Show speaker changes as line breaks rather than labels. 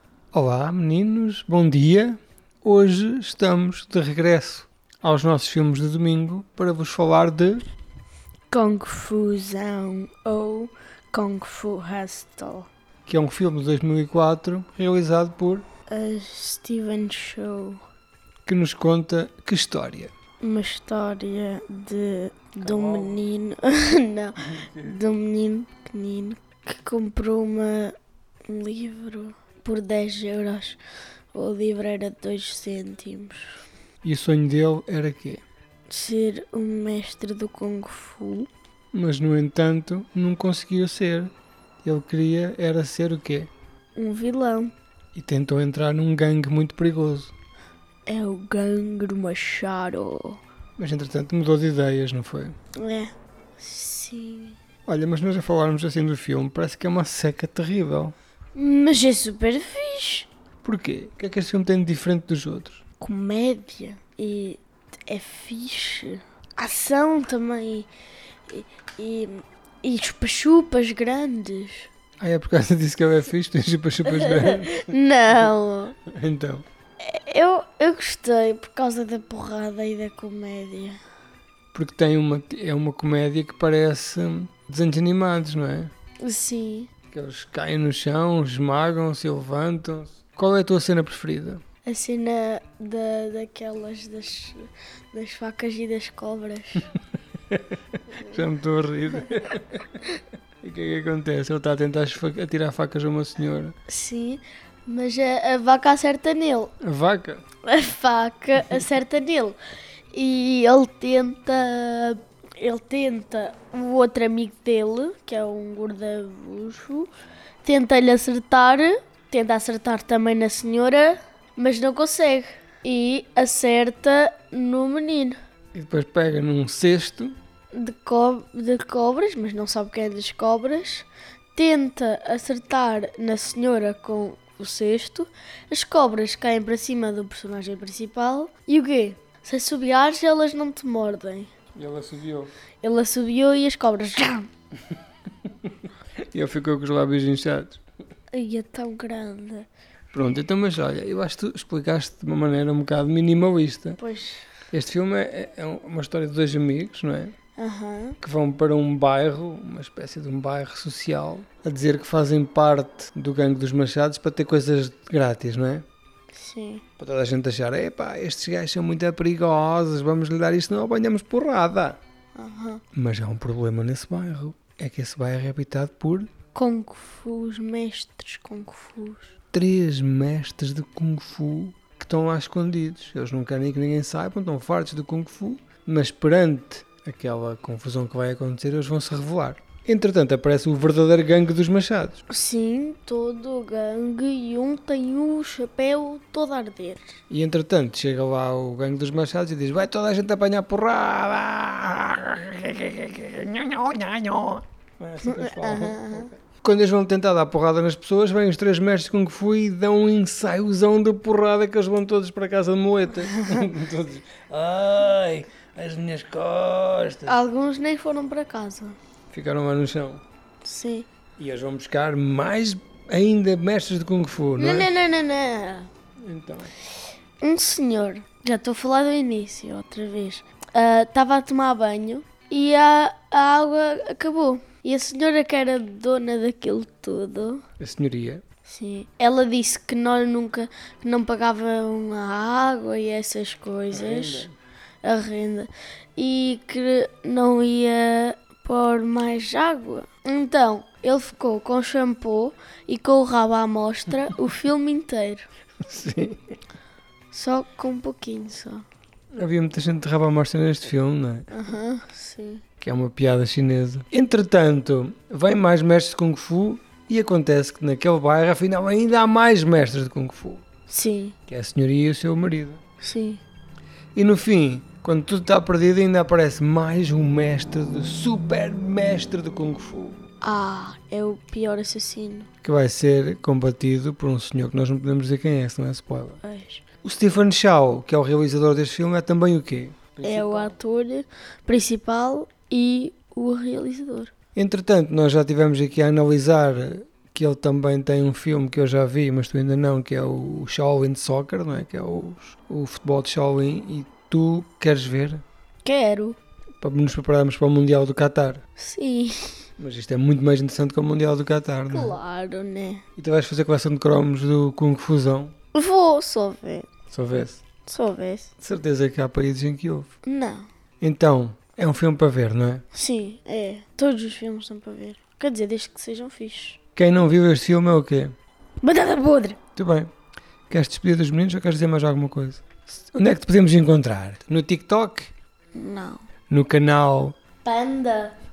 Olá, meninos, bom dia. Hoje estamos de regresso aos nossos filmes de domingo para vos falar de.
Confusão ou Kung Fu Hustle.
que é um filme de 2004 realizado por.
A Steven Show.
que nos conta que história.
Uma história de, de um
Cavalo.
menino. Não, de um menino pequenino que comprou uma, um livro por 10 euros. O livro era 2 cêntimos.
E o sonho dele era quê?
Ser um mestre do Kung Fu.
Mas, no entanto, não conseguiu ser. Ele queria era ser o quê?
Um vilão.
E tentou entrar num gangue muito perigoso.
É o Gangro Machado.
Mas, entretanto, mudou de ideias, não foi?
É. Sim.
Olha, mas nós a falarmos assim do filme, parece que é uma seca terrível.
Mas é super fixe.
Porquê? O que é que este filme tem de diferente dos outros?
Comédia. E é fixe. Ação também. E, e, e chupa-chupas grandes.
Ah, é por causa disso que eu é fixe, tem chupa-chupas grandes.
Não.
Então,
Eu, eu gostei por causa da porrada e da comédia.
porque tem uma, é uma comédia que parece desenhos animados, não é?
Sim.
Que eles caem no chão, esmagam-se, levantam-se. Qual é a tua cena preferida?
A cena da, daquelas das, das facas e das cobras.
Já me estou a rir. e o que é que acontece? Ele está a tentar esfa- atirar facas a uma senhora.
Sim. Mas a- a vaca acerta nele.
A vaca?
a faca acerta nele e ele tenta ele tenta o outro amigo dele que é um gordabucho tenta lhe acertar tenta acertar também na senhora mas não consegue e acerta no menino
E depois pega num cesto.
de, co- de cobras mas não sabe quem é das cobras tenta acertar na senhora com o cesto, as cobras caem para cima do personagem principal e o quê? Se assobiares, elas não te mordem.
E ela subiu.
Ele assobiou e as cobras.
E ele ficou com os lábios inchados.
Ai, é tão grande.
Pronto, então, mas olha, eu acho que tu explicaste de uma maneira um bocado minimalista.
Pois.
Este filme é, é uma história de dois amigos, não é?
Aham.
Que vão para um bairro, uma espécie de um bairro social, a dizer que fazem parte do gangue dos machados para ter coisas grátis, não é?
Sim.
Para toda a gente achar, epá, estes gajos são muito perigosos, vamos lhe dar isto, não apanhamos porrada.
Aham.
Mas há um problema nesse bairro. É que esse bairro é habitado por
Kung Fus, mestres Kung Fus.
três mestres de Kung Fu que estão lá escondidos. Eles não querem que ninguém saiba, estão fartos do Kung Fu, mas perante aquela confusão que vai acontecer, eles vão se revelar. Entretanto, aparece o verdadeiro gangue dos machados.
Sim, todo o gangue e um tem o chapéu todo a arder.
E entretanto, chega lá o gangue dos machados e diz: Vai toda a gente apanhar porrada! Não é assim que eles falam. Quando eles vão tentar dar porrada nas pessoas, vêm os três mestres com que fui e dão um ensaiozão de porrada que eles vão todos para casa de moetas. todos. Ai, as minhas costas.
Alguns nem foram para casa.
Ficaram lá no chão.
Sim.
E eles vão buscar mais ainda mestres de Kung Fu, não
Não,
é?
não, não, não, não.
Então,
Um senhor, já estou a falar do início outra vez, ah, estava a tomar banho e a, a água acabou. E a senhora que era dona daquilo tudo,
a senhoria.
sim, ela disse que nós nunca, que não pagavam a água e essas coisas, a renda, e que não ia pôr mais água. Então, ele ficou com shampoo e com o rabo à mostra o filme inteiro.
Sim.
Só com um pouquinho só.
Havia muita gente de rabo à mostra neste filme, não é?
Aham, sim.
que é uma piada chinesa. Entretanto, vem mais mestres de Kung Fu e acontece que naquele bairro, afinal, ainda há mais mestres de Kung Fu,
Sim,
que é a senhoria e o seu marido.
sim.
E no fim, quando tudo está perdido, ainda aparece mais um mestre de super mestre de Kung Fu,
Ah, é o pior assassino.
que vai ser combatido por um senhor que nós não podemos dizer quem é, se não é spoiler.
Pois.
O Stephen Chow, que é o realizador deste filme, é também o quê?
É o ator principal e o realizador.
Entretanto, nós já tivemos aqui a analisar que ele também tem um filme que eu já vi, mas tu ainda não, que é o Shaolin Soccer, não é? Que é o, o futebol de Shaolin. E tu queres ver
Quero.
para nos prepararmos para o Mundial do Qatar.
Sim.
Mas isto é muito mais interessante que o Mundial do Qatar, não é?
Claro, né?
E tu vais fazer a coleção de cromos do Kung Fusão,
Vou, só ver.
se houvesse.
Só ver.
De certeza que há países em que houve.
Não.
Então, é um filme para ver, não é?
Sim, é. Todos os filmes são para ver. Quer dizer, desde que sejam fixos.
Quem não viu este filme é o quê?
Batata podre!
Muito bem. Queres despedir dos meninos ou queres dizer mais alguma coisa? Onde é que te podemos encontrar? No TikTok?
Não.
No canal?
Panda!